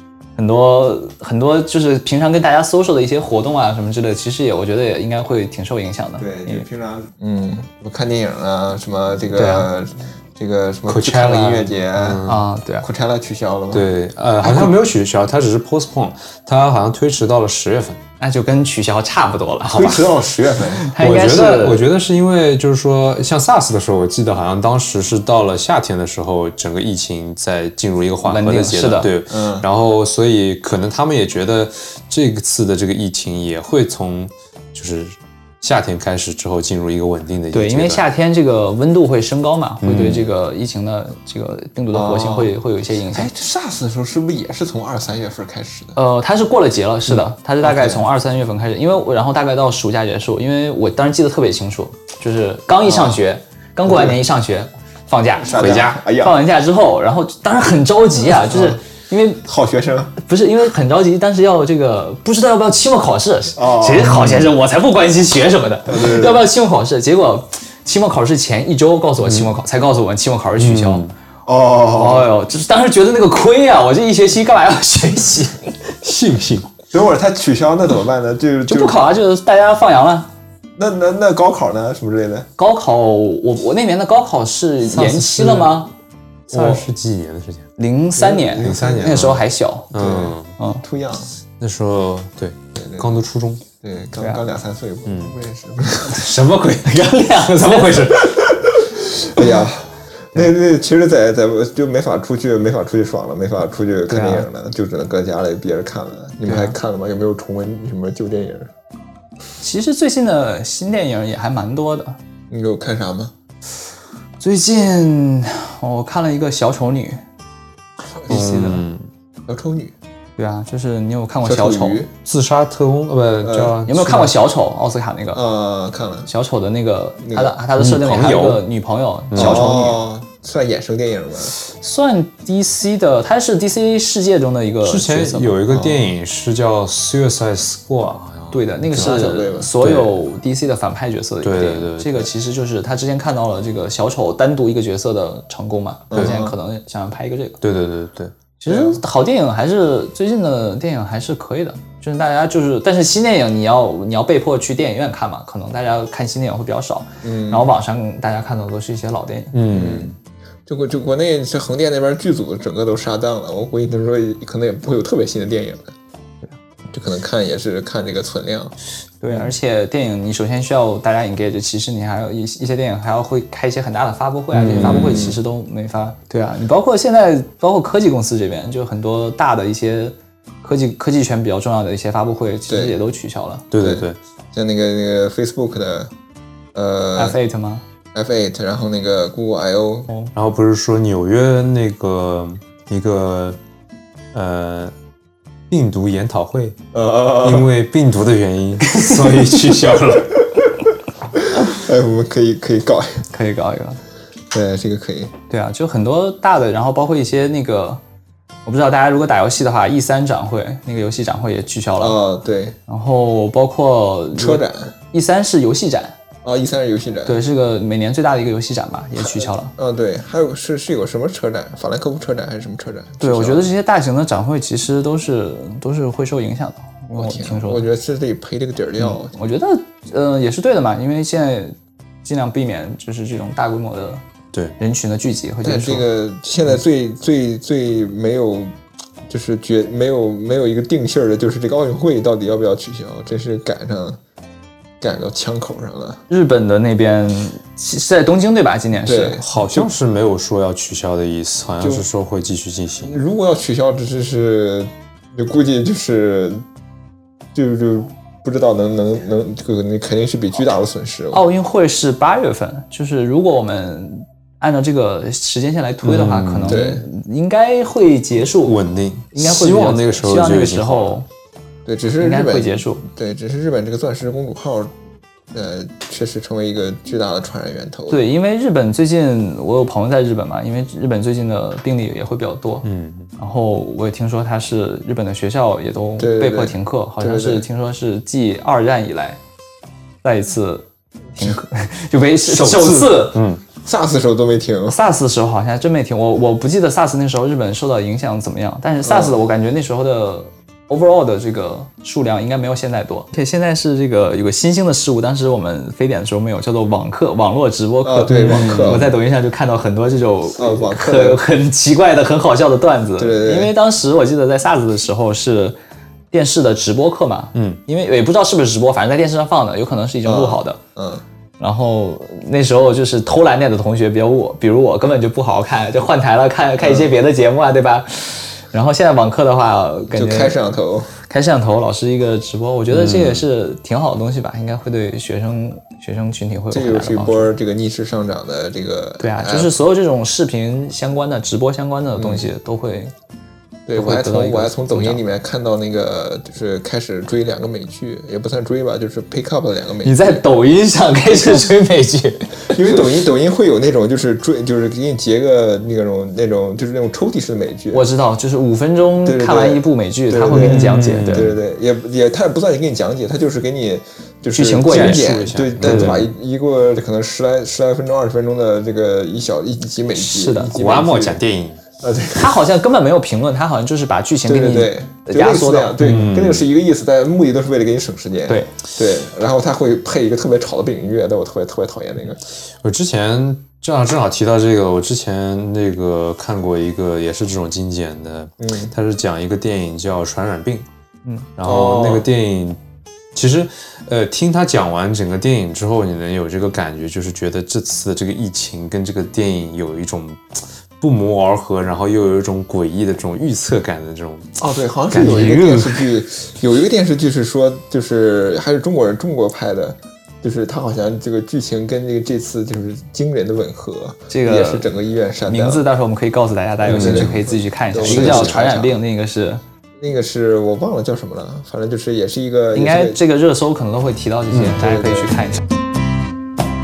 很多很多就是平常跟大家 social 的一些活动啊什么之类的，其实也我觉得也应该会挺受影响的。对，因就为平常嗯，什么看电影啊，什么这对个、啊这个什么 Coachella 看了音乐节，啊，对啊， ，Coachella 取消了吗？，嗯对，呃，好像没有取消，它只是 postpone，它好像推迟到了十月份。那就跟取消差不多了，好推吧？ 迟到十月份。它应我该觉是得，我觉得是因为就是说，像 SARS 的时候，我记得好像当时是到了夏天的时候，整个疫情在进入一个缓和稳定阶是的段，对，嗯，然后所以可能他们也觉得这个次的这个疫情也会从就是夏天开始之后进入一个稳定的一个对，阶因为段夏天这个温度会升高嘛，会对这个疫情的这个病毒的活性会、会有一些影 响哎。，这 SARS 的时候是不是也是从二三月份开始的？呃，它是过了节了，是嗯的，它是大概从二三月份开始，因为我然后大概到暑假结束，因为我当时记得特别清楚，就是刚一上学，刚过完年一上学，放假回家家，啊哎呀嗯放完假之后，然后当然很着急啊，就是因为好学生，不是因为很着急，但是要这个不知道要不要期末考试。哦谁好学生，我才不关心学什么的，要不要期末考试？结果期末考试前一周告诉我期末嗯考，才告诉我们期末考试取消。哦，哦呦，就是当时觉得那个亏啊！我这一学期干嘛要学习？信不信？等会儿他取消那怎么办呢？就就不考啊，就是大家放羊了。那那那高考呢？什么之类的？高考，我我那年的高考是延期了吗？ SARS 是几几年的事情？零三年， 03年那个时候还小。嗯，出样，那时候对，刚读初中，对，刚对啊刚两三岁，不嗯不认识。什么鬼？ 两怎么回事？ 哎呀，那那其实在，在就没法出去，没法出去爽了，没法出去看电影了，就只能搁家里憋着看了。你们还看了吗？有没有重温什么旧电影？ 其实最近的新电影也还蛮多的。你有看啥吗？最近我看了一个小丑女，DC 的，嗯，小丑女，对啊，就是你有看过哦小小丑丑？鱼你，自杀特工呃不叫有没有看过小丑？奥斯卡那个、啊，看了。小丑的那个，那他个的他的设定里嗯女还朋友有个女朋友小丑女，哦算衍生电影吧。算 DC 的，她是 DC 世界中的一个之角前色嗯有一个电影是叫《Suicide Squad》，好像对的，那个小队吧是所有 DC 的反派角色的一个对电对对影。对这个其实就是他之前看嗯到了这个小丑单独一个角色的成功嘛，他现在可能想要拍一个这个。对对对对，其实好电影还是最近的电影还是可以的，就是大家就是，但是新电影你要你要被迫去电影院看嘛，可能大家看新电影会比较少，嗯，然后网上大家看到的都是一些老电影，嗯，就国就国内是横店那边剧组整个都杀档了，我估计他们说可能也不会有特别新的电影的，就可能看也是看这个存量。嗯对，而且电影你首先需要大家 engage，其实你还有一一些电影还要会开一些很大的发布嗯会啊，这些发布会其实都没法。对啊，你包括现在包括科技公司这边，就很多大的一些科技科技圈比较重要的一些发布会，其实对也都取消了。对对对，像那个那个 Facebook 的呃 F eight 吗？ F eight，然后那个 Google I O，然后不是说纽约那个一个呃病毒研讨会，呃，因为病毒的原 因，所以取消 了。哎，我们可以可以搞，可以搞一个。对，这个可以，对啊，就很多大的，然后包括一些那个，我不知道大家如果打游戏的话，E 三展会那个游戏展会也取消了，哦，对，然后包括车展， E 三是游戏展，哦，一三是游戏展，，对，是个每年最大的一个游戏展吧，也取消了。哦，对，还有是是有什么车展，法兰克福车展还是什么车展？对，我取消觉了得这些大型的展会其实都是都是会受影响的。我我听天，啊说我的，觉得是得赔这个底儿掉，我觉得呃也是对的嘛，因为现在尽量避免就是这种大规模的对，人群的聚集和接但触。这个现在最最最没有，就是决没有没有一个定性儿的，就是这个奥运会到底要不要取消，真是赶上赶到枪口上了。日本的那边是在东京对吧？今年是对好像是没有说要取消的意思，好像是说会继续进行。如果要取消，这就是就估计就是就就不知道能能能这个你肯定是比巨大的损失。奥运会是八月份，就是如果我们按照这个时间线来推的话，可对能应该会结束，稳定，应该会希比较望那个时候希望那就个已时经好了候对，只是应日该会本结束。对，只是日本这个钻石公主号，呃，确实成为一个巨大的传染源头。对，因为日本最近我有朋友在日本嘛，因为日本最近的病例也会比较多，嗯，然后我也听说他是日本的学校也都对对被对迫停课，好像对对是对听说是继二战以来再一次停课， 就为首首次次，SARS 时候都没停， SARS 时候好像还真没停，我我不记得 SARS 那时候日本受到影响怎么样，嗯但是 SARS 的我感觉那时候的 overall 的这个数量应该没有现在多。而且现在是这个有个新兴的事物，当时我们非典的时候没有，叫做网课、网络直播课。嗯啊对网课我在抖音上就看到很多这种啊网课很很奇怪的、很好笑的段子。对对对因为当时我记得在 SARS 的时候是。电视的直播课嘛，嗯，因为也不知道是不是直播，反正在电视上放的，有可能是已经录好的。嗯。然后那时候就是偷懒点的同学，比如我，比如我根本就不好好看，就换台了看看一些别的节目啊，对吧？然后现在网课的话，感嗯就觉开摄像头，开摄像头，老师一个直播，我觉得这也是挺好的东西吧，应该会对学生学生群体会有嗯这很又大是一的帮助。波这个逆势上涨的这个 app。对啊，就是所有这种视频相关的、直播相关的东西嗯都哎会，对我会还得到一从个我还从增抖长音里面看到那个，就是开始追两个美剧，也不算追吧，就是 pick up 的两个美剧。你在抖音上开始追 美剧，因为抖音抖音会有那种就是追就是给你截个那种那种就是那种抽屉式的美剧。我知道，就是五分钟对对对看完一部美剧，对对他会给你讲解，对对对，也也，他也不算是给你讲解，他就是给你就是剧情过眼精简述一下对，嗯但对把一一个可能十来十来分钟、二十分钟的这个一小一集美剧，是的一集古阿美莫剧讲电影，啊，对，他好像根本没有评论，他好像就是把剧情给对你对对，就压类似缩那掉样，。对，跟那个是一个意思，但目的都是为了给你省时间。对对，然后他会配一个特别吵的背景音乐，但我特别特别讨厌那个。我之前正好正好提到这个，我之前那个看过一个也是这种精简的，嗯，它是讲一个电影叫《传染病》，嗯，然后那哦个电影、其实，呃，听他讲完整个电影之后，你能有这个感觉，就是觉得这次的这个疫情跟这个电影有一种嘖不谋而合，然后又有一种诡异的这种预测感的这种，哦，对，好像感是有一个觉电视剧，有一个电视剧是说，就是还是中国人中国拍的。就是他好像这个剧情跟这个这次就是惊人的吻合，这个也是整个医院删掉名字到时候我们可以告诉大家，大家有兴呃趣啊对可以自己去看一下。对一个对叫对传染病，另一个是那个是我忘了叫什么了，反正就是也是一个应该也是个这个热搜可能都会提到这些，嗯大家可以去看一下。